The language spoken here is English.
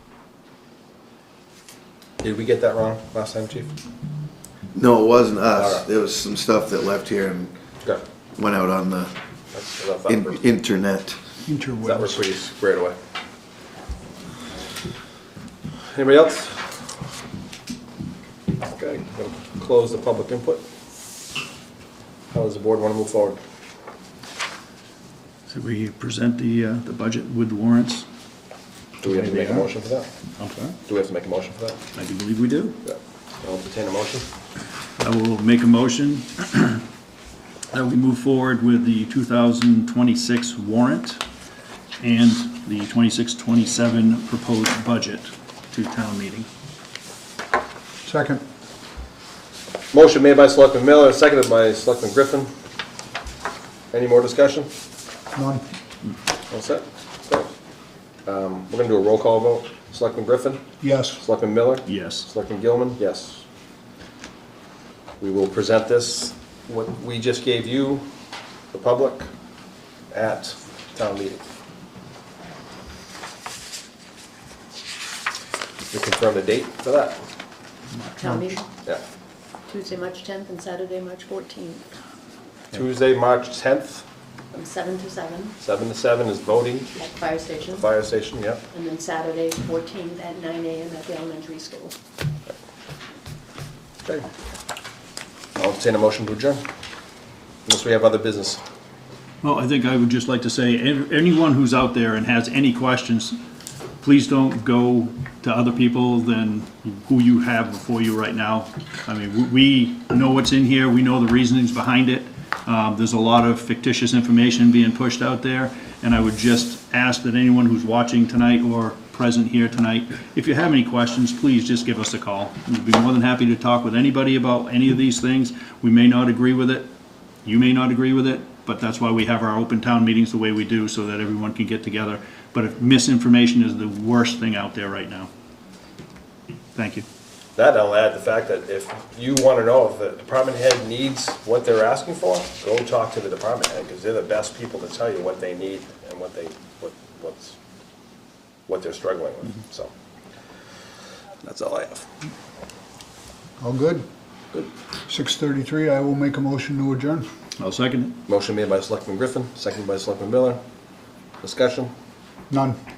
Did we get that wrong last time, chief? No, it wasn't us. Alright. There was some stuff that left here and Okay. went out on the That's- I thought that in- was- internet. That was pretty squared away. Anybody else? Okay, gonna close the public input. How does the board wanna move forward? So we present the, uh, the budget with warrants. Do we have to make a motion for that? I'm sorry? Do we have to make a motion for that? I do believe we do. Yeah. I'll entertain a motion. I will make a motion that we move forward with the 2026 warrant and the 26-27 proposed budget to town meeting. Second. Motion made by Selectman Miller, seconded by Selectman Griffin. Any more discussion? None. All set? Okay. Um, we're gonna do a roll call vote. Selectman Griffin? Yes. Selectman Miller? Yes. Selectman Gilman? Yes. We will present this, what we just gave you, the public, at town meeting. We confirm the date for that? Town meeting, Yeah. Tuesday, March 10th, and Saturday, March 14th, Tuesday, March 10th, from 7 to 7 7 to 7 is voting, at fire station, fire station, yep. and then Saturday, 14th, at 9 AM at the elementary school. Okay. I'll entertain a motion to adjourn, unless we have other business. Well, I think I would just like to say, an- anyone who's out there and has any questions, please don't go to other people than who you have before you right now. I mean, w- we know what's in here, we know the reasonings behind it. Um, There's a lot of fictitious information being pushed out there, and I would just ask that anyone who's watching tonight or present here tonight, if you have any questions, please just give us a call. We'd be more than happy to talk with anybody about any of these things. We may not agree with it, you may not agree with it, but that's why we have our open town meetings the way we do, so that everyone can get together. But if misinformation is the worst thing out there right now. Thank you. That, I'll add the fact that if you want to know if the department head needs what they're asking for, go talk to the department head, because they're the best people to tell you what they need and what they, what, what's, what they're struggling with, so. Mm-hmm. That's all I have. All good? Good. 6:33, I will make a motion to adjourn. I'll second Motion made by Selectman Griffin, seconded by Selectman Miller. Discussion? None.